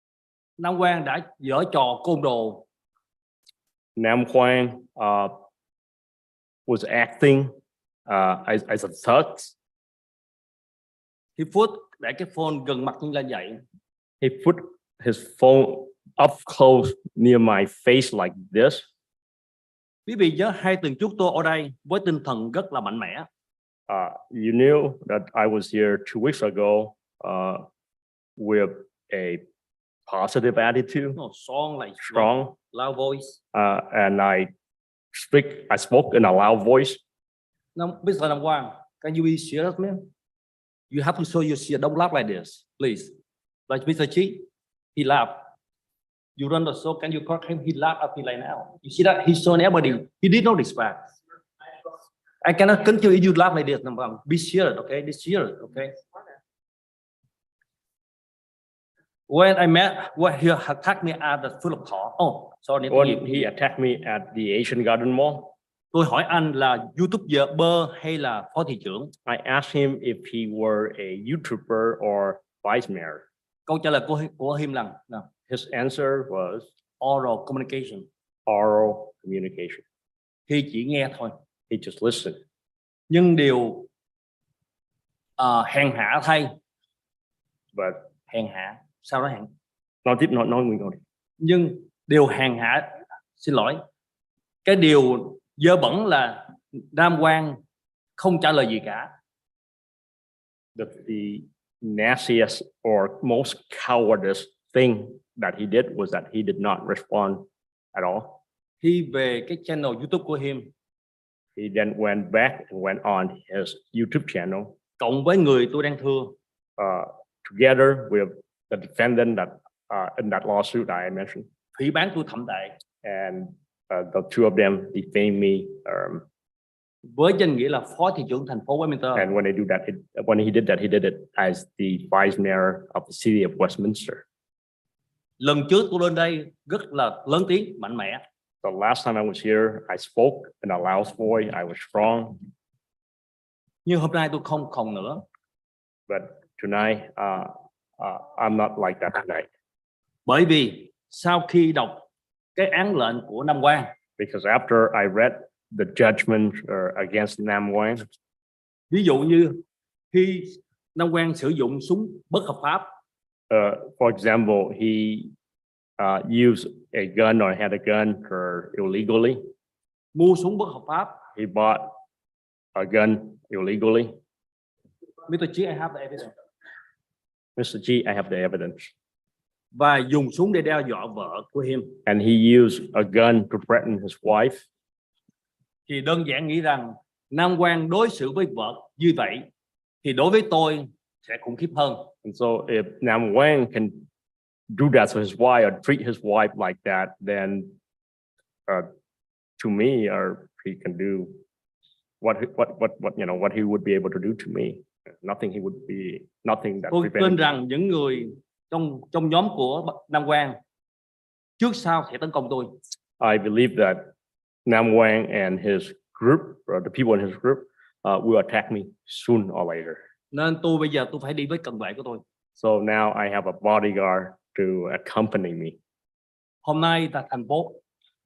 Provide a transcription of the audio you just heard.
Nam Quang đã dở trò côn đồ, Nam Quang uh, was acting uh, as, as a thug. khi Phước để cái phone gần mặt như là vậy, He put his phone up close near my face like this. Quý vị nhớ hai tuần trước tôi ở đây với tinh thần rất là mạnh mẽ. Uh, you knew that I was here two weeks ago uh, with a positive attitude, Nó son lại strong, loud voice. uh, and I speak. I spoke in a loud voice. Nam, Mr. Nam Quang, can you be serious man? You have to show your shit. Don't laugh like this, please. Like Mr. Chi, he laughed. You run the show, can you correct him? He laughed at me like now. You see that? He shown everybody. He did not respect. I cannot continue you laugh like this, Nam Quang. Be serious, okay? Be serious, okay? When I met, when he attacked me at the full of thought. Oh, sorry. tôi When he attacked me at the Asian Garden Mall, Tôi hỏi anh là YouTuber hay là phó thị trưởng? I asked him if he were a YouTuber or vice mayor. Câu trả lời của của Him lần nè, His answer was oral communication. oral communication. Khi chỉ nghe thôi. He just listened. Nhưng điều à, hèn hạ thay, But hèn hạ, sau đó hèn. nói tiếp nói nói mình thôi. Nhưng điều hèn hạ, xin lỗi, cái điều dơ bẩn là Nam Quang không trả lời gì cả. that the nastiest or most cowardice thing that he did was that he did not respond at all. Khi về cái channel YouTube của Him, He then went back and went on his YouTube channel, cộng với người tôi đang thưa, uh, together with the defendant that, uh, in that lawsuit I mentioned. phỉ bán tôi thậm tệ, And, uh, the two of them defamed me. Um, với danh nghĩa là phó thị trưởng thành phố Westminster. and when they do that, it, when he did that, he did it as the vice mayor of the city of Westminster. lần trước tôi lên đây rất là lớn tiếng mạnh mẽ The last time I was here, I spoke in a loud voice. I was strong. nhưng hôm nay tôi không còn nữa But tonight, uh, uh, I'm not like that tonight bởi vì sau khi đọc cái án lệnh của Nam Quang because after I read the judgment uh, against Nam Quang, ví dụ như khi Nam Quang sử dụng súng bất hợp pháp uh, for example, he uh, used a gun or had a gun or illegally. mua súng bất hợp pháp He bought a gun illegally. Mr. Chí I have the evidence Mr. G, I have the evidence. và dùng súng để đe dọa vợ của him And he used a gun to threaten his wife. thì đơn giản nghĩ rằng Nam Quang đối xử với vợ như vậy thì đối với tôi sẽ khủng khiếp hơn And so if Nam Wang can do that to his wife or treat his wife like that, then uh, to me, or he can do what, he- what, what, what, you know, what he would be able to do to me. Nothing he would be, nothing that tôi tin prevents. rằng những người trong trong nhóm của Nam Quang trước sau sẽ tấn công tôi I believe that Nam Wang and his group, or the people in his group, uh, will attack me soon or later. nên tôi bây giờ tôi phải đi với cận vệ của tôi So now I have a bodyguard to accompany me hôm nay là thành phố uh,